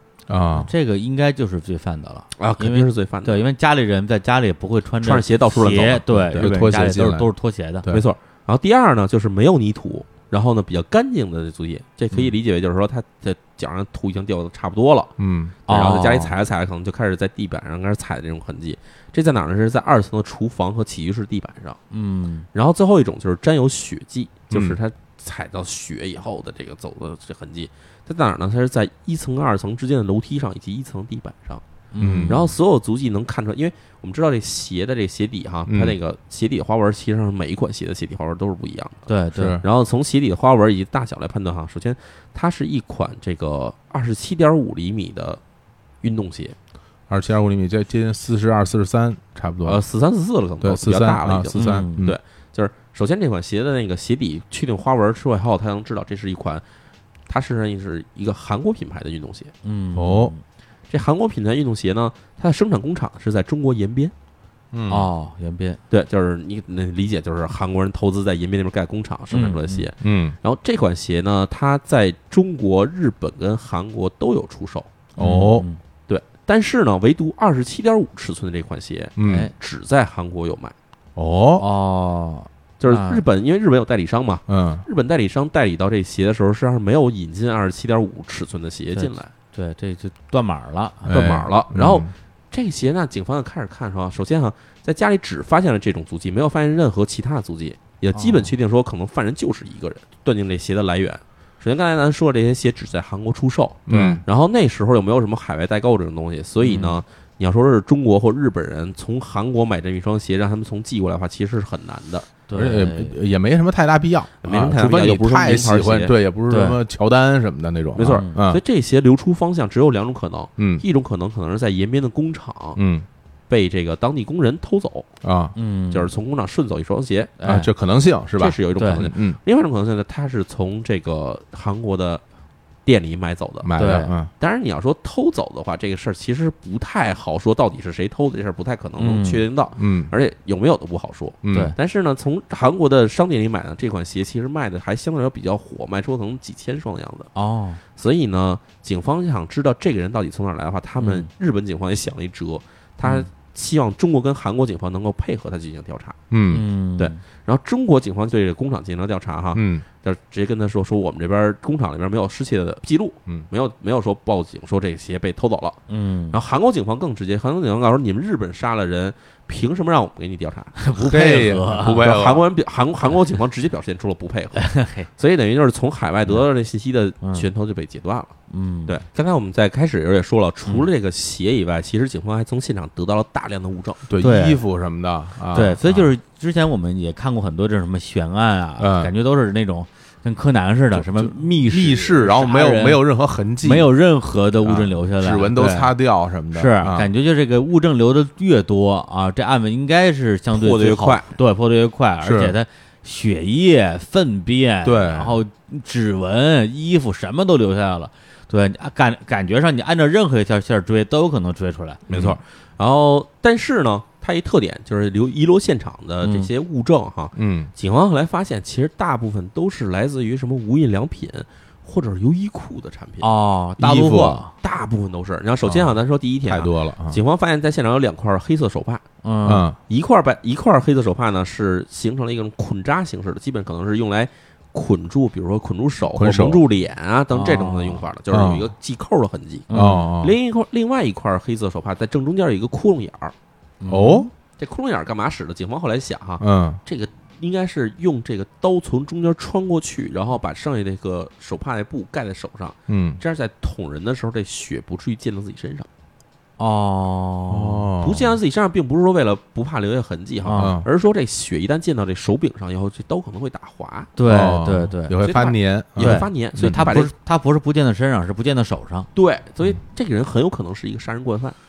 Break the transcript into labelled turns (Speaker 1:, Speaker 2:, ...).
Speaker 1: 啊，
Speaker 2: 这个应该就是罪犯的了。
Speaker 3: 啊，
Speaker 2: 因
Speaker 3: 肯
Speaker 2: 为
Speaker 3: 定是罪犯的。
Speaker 2: 对，因为家里人在家里也不会穿着
Speaker 3: 穿着鞋到处乱走
Speaker 2: 鞋对，
Speaker 3: 对
Speaker 2: 日本
Speaker 1: 拖
Speaker 2: 人家里
Speaker 1: 鞋进
Speaker 2: 都是
Speaker 1: 来
Speaker 2: 都是拖鞋的。
Speaker 1: 对
Speaker 3: 没错。然后第二呢，就是没有泥土，然后呢比较干净的足迹，这可以理解为就是说他的脚上土已经掉的差不多了，
Speaker 1: 嗯
Speaker 2: 哦
Speaker 3: 然后在家里踩着踩着，可能就开始在地板上开始踩的这种痕迹。这在哪儿呢？是在二层的厨房和起居室地板上。
Speaker 2: 嗯，
Speaker 3: 然后最后一种就是沾有血迹，就是
Speaker 1: 嗯
Speaker 3: 他踩到血以后的这个走的这痕迹。它在哪儿呢？它是在一层跟二层之间的楼梯上以及一层地板上。
Speaker 2: 嗯，
Speaker 1: 嗯
Speaker 3: 然后所有足迹能看出来，因为我们知道这鞋的这鞋底哈，
Speaker 1: 嗯
Speaker 3: 它那个鞋底的花纹，其实上每一款鞋的鞋底花纹都是不一样的。
Speaker 2: 对对，
Speaker 1: 是
Speaker 3: 然后从鞋底的花纹以及大小来判断哈，首先它是一款这个二十七点五厘米的运动鞋，
Speaker 1: 二七二五厘米，这接近四十二、四十三，差不多
Speaker 3: 呃，，四三四四了，可能都
Speaker 1: 对，
Speaker 3: 比
Speaker 1: 四
Speaker 3: 较
Speaker 1: 三
Speaker 3: 大了
Speaker 1: 啊
Speaker 3: 已，经。
Speaker 1: 四三，
Speaker 2: 嗯
Speaker 3: 对就是首先这款鞋的那个鞋底确定花纹之后以后，他能知道这是一款，它实际上是一个韩国品牌的运动鞋。
Speaker 2: 嗯
Speaker 1: 哦
Speaker 3: 这韩国品牌运动鞋呢，它的生产工厂是在中国延边。
Speaker 1: 嗯
Speaker 3: 啊
Speaker 2: 哦，延边
Speaker 3: 对，就是你能理解，就是韩国人投资在延边那边盖工厂生产出来的鞋。
Speaker 1: 嗯
Speaker 3: 然后这款鞋呢，它在中国、日本跟韩国都有出售，
Speaker 1: 哦，
Speaker 2: 嗯
Speaker 3: 对，但是呢，唯独二十七点五尺寸的这款鞋
Speaker 1: 嗯
Speaker 2: 哎
Speaker 3: 只在韩国有卖，
Speaker 1: 哦
Speaker 2: 哦，
Speaker 3: 就是
Speaker 2: 啊
Speaker 3: 日本，因为日本有代理商嘛，
Speaker 1: 嗯
Speaker 3: 日本代理商代理到这鞋的时候，实际上是没有引进二十七点五尺寸的鞋进来。
Speaker 2: 对，这就断码了。
Speaker 1: 哎
Speaker 3: 断码了然后
Speaker 1: 嗯
Speaker 3: 这个鞋呢，警方就开始看说，首先哈、啊在家里只发现了这种足迹，没有发现任何其他的足迹，也基本确定说可能犯人就是一个人，断定这鞋的来源。首先，刚才咱说的这些鞋只在韩国出售，
Speaker 1: 对
Speaker 3: 然后那时候又没有什么海外代购这种东西，所以呢，你要说是中国或日本人从韩国买这么一双鞋，让他们从寄过来的话，其实是很难的。
Speaker 1: 而且
Speaker 2: 对，
Speaker 1: 也也没什么太大必要，
Speaker 3: 没什么
Speaker 1: 啊
Speaker 3: 太大
Speaker 1: 除
Speaker 3: 必要
Speaker 1: 非
Speaker 3: 也
Speaker 1: 你
Speaker 3: 不是什么
Speaker 1: 太
Speaker 3: 名
Speaker 1: 喜
Speaker 3: 牌
Speaker 1: 欢，
Speaker 3: 鞋
Speaker 1: 对，也不是
Speaker 2: 对
Speaker 1: 什么乔丹什么的那种啊，
Speaker 3: 没错
Speaker 2: 嗯
Speaker 3: 所
Speaker 1: 嗯
Speaker 3: 以这鞋流出方向只有两种可能，
Speaker 1: 嗯
Speaker 3: 一种可能可能是在延边的工厂
Speaker 1: 嗯
Speaker 3: 被这个当地工人偷走，
Speaker 1: 啊
Speaker 2: 嗯，
Speaker 3: 就是从工厂顺走一双鞋，
Speaker 2: 哎
Speaker 1: 啊，这可能性是吧
Speaker 3: 这？是有一种可能性。
Speaker 1: 嗯，
Speaker 3: 另外一种可能性呢，它是从这个韩国的店里买走的。
Speaker 1: 买
Speaker 2: 对
Speaker 1: 的，嗯
Speaker 3: 当然，你要说偷走的话，这个事儿其实不太好说，到底是谁偷的这事儿不太可能能
Speaker 2: 嗯
Speaker 3: 确定到，
Speaker 1: 嗯
Speaker 3: 而且有没有都不好说。
Speaker 1: 嗯
Speaker 2: 对
Speaker 3: 但是呢，从韩国的商店里买的这款鞋，其实卖的还相对来说比较火，卖出可能几千双的样子。
Speaker 2: 哦，
Speaker 3: 所以呢，警方想知道这个人到底从哪儿来的话，他们
Speaker 2: 嗯
Speaker 3: 日本警方也想了一辙，他
Speaker 2: 嗯
Speaker 3: 希望中国跟韩国警方能够配合他进行调查。
Speaker 1: 嗯
Speaker 2: 嗯，
Speaker 3: 对然后中国警方对这个工厂进行了调查，哈，
Speaker 1: 嗯
Speaker 3: 就是直接跟他说说我们这边工厂里边没有失窃的记录，
Speaker 1: 嗯，
Speaker 3: 没有没有说报警说这鞋被偷走了。
Speaker 2: 嗯，
Speaker 3: 然后韩国警方更直接，韩国警方告诉说你们日本杀了人，凭什么让我们给你调查？
Speaker 2: 不
Speaker 1: 这
Speaker 2: 配合，
Speaker 1: 不配
Speaker 3: 然后
Speaker 1: 合，
Speaker 3: 韩国人表韩韩国警方直接表现出了不 配合，
Speaker 2: 嘿
Speaker 3: 所以等于就是从海外得到这信息的
Speaker 2: 嗯
Speaker 3: 源头就被截断了。
Speaker 2: 嗯，
Speaker 3: 对，刚才我们在开始的时候也说了，除了这个鞋以外，其实警方还从现场得到了大量的物证。
Speaker 1: 对
Speaker 2: 对
Speaker 1: 衣服什么的啊，
Speaker 2: 对，所以就
Speaker 1: 啊
Speaker 2: 是之前我们也看过很多这种什么悬案啊，
Speaker 1: 嗯
Speaker 2: 感觉都是那种跟柯南似的，什么密室
Speaker 1: 密室，然后没有
Speaker 2: 杀人
Speaker 1: 没有任何痕迹，
Speaker 2: 没有任何的物证
Speaker 1: 啊
Speaker 2: 留下来，
Speaker 1: 指纹都
Speaker 2: 对
Speaker 1: 擦掉什么的，
Speaker 2: 是，
Speaker 1: 啊
Speaker 2: 感觉就这个物证留的越多啊，这案子应该是相对
Speaker 3: 破得
Speaker 2: 最
Speaker 3: 越
Speaker 2: 好
Speaker 3: 快，
Speaker 2: 对，破的越快，而
Speaker 1: 是
Speaker 2: 且它血液、粪便，
Speaker 1: 对
Speaker 2: 然后指纹、衣服什么都留下来了，对，你啊感感觉上你按照任何一条线儿追都有可能追出来，
Speaker 3: 没错，然后但是呢，它一特点就是留遗留现场的这些物证哈，
Speaker 1: 嗯
Speaker 3: 警方后来发现，其实大部分都是来自于什么无印良品或者是优衣库的产品，
Speaker 2: 哦，
Speaker 1: 衣
Speaker 2: 大陆
Speaker 1: 服
Speaker 2: 货，
Speaker 3: 大部分都是。然后首先啊，咱说第一天、
Speaker 1: 哦太
Speaker 3: 啊，
Speaker 1: 多了啊，
Speaker 3: 警方发现在现场有两块黑色手帕，
Speaker 2: 嗯
Speaker 1: 嗯
Speaker 3: 一块白一块黑色手帕呢是形成了一种捆扎形式的，基本可能是用来。捆住，比如说捆住手、或
Speaker 1: 捆手
Speaker 3: 蒙住脸啊，等这种的用法的，就是有一个系扣的痕迹。
Speaker 2: 嗯
Speaker 1: 哦
Speaker 3: 另一块另外一块黑色手帕在正中间有一个窟窿眼儿，
Speaker 2: 嗯
Speaker 1: 哦
Speaker 3: 这窟窿眼儿干嘛使的？警方后来想哈、
Speaker 1: 嗯
Speaker 3: 这个应该是用这个刀从中间穿过去，然后把剩下这个手帕那布盖在手上，
Speaker 1: 嗯
Speaker 3: 这样在捅人的时候，这血不至于溅到自己身上。
Speaker 2: 哦
Speaker 1: 哦
Speaker 3: 不溅到自己身上，并不是说为了不怕留下痕迹哈，
Speaker 2: 啊，
Speaker 1: 嗯
Speaker 3: 而是说这血一旦溅到这手柄上以后，这刀可能会打滑，
Speaker 2: 对
Speaker 1: 哦
Speaker 2: 对对，
Speaker 1: 也会
Speaker 3: 所以
Speaker 1: 翻
Speaker 3: 他
Speaker 1: 黏，
Speaker 3: 也
Speaker 1: 嗯
Speaker 3: 会发黏，所以他把这
Speaker 2: 不是嗯他不是不溅到身上，是不溅到手上，
Speaker 3: 对，所以这个人很有可能是一个杀人惯犯，